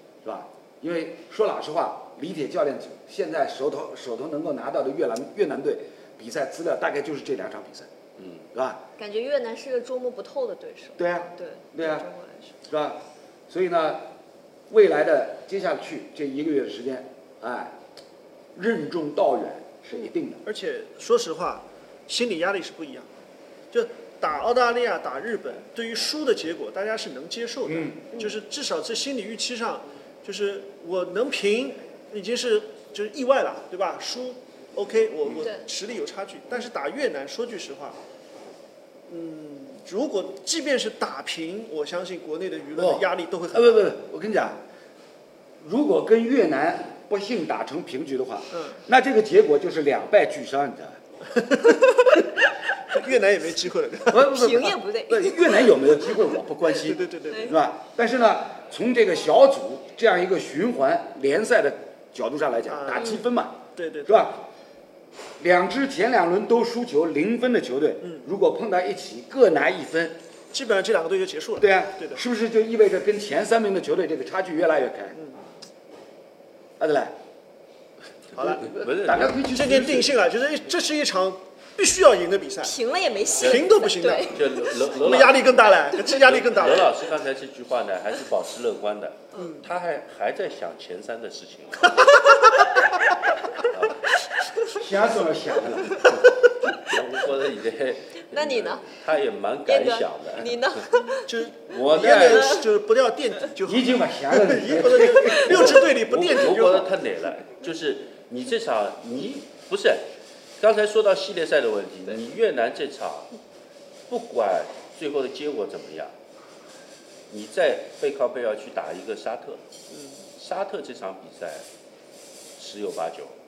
是吧？因为说老实话，李铁教练组现在手头手头能够拿到的越南越南队比赛资料，大概就是这两场比赛，嗯，是吧？感觉越南是个捉摸不透的对手。对啊，对，对啊中国来说，是吧？所以呢，未来的接下去这一个月的时间，哎，任重道远是一定的。而且说实话，心理压力是不一样的。就打澳大利亚、打日本，对于输的结果，大家是能接受的，嗯就是至少在心理预期上，就是我能平，已经是就是意外了，对吧？输，OK，我我对实力有差距。但是打越南，说句实话，嗯，如果即便是打平，我相信国内的舆论哦的压力都会啊，很不不大。不，我跟你讲，如果跟越南不幸打成平局的话，嗯，那这个结果就是两败俱伤，你知道吗？越南也没机会了。 不不不平也不对不越南有没有机会我不关对心，对对对对，是吧？但是呢，从这个小组这样一个循环联赛的角度上来讲，啊打积分嘛，对对是吧？两支前两轮都输球零分的球队，嗯如果碰到一起各拿一分，基本上这两个队就结束了。对啊，对的是不是就意味着跟前三名的球队这个差距越来越开？嗯阿德莱，好了，不是大家可以去这点定性啊了，就是一哎这是一场必须要赢的比赛，平了也没戏，平都不行的 就对，罗罗我罗们老压力更大了，这压力更大罗了。老师刚才这句话呢，还是保持乐观的。嗯，他还还在想前三的事情。 想怎么想的了？我觉得已经，那你呢？他也蛮燕敢哥想，的。你 呢？就是我呢别的就是不掉垫底就好。已经把 想的了。一不能六支队里不我垫我底觉就得好。太累了，就是你这场你不是，刚才说到系列赛的问题，你越南这场不管最后的结果怎么样，你再背靠背要去打一个沙特，沙特这场比赛十有八九，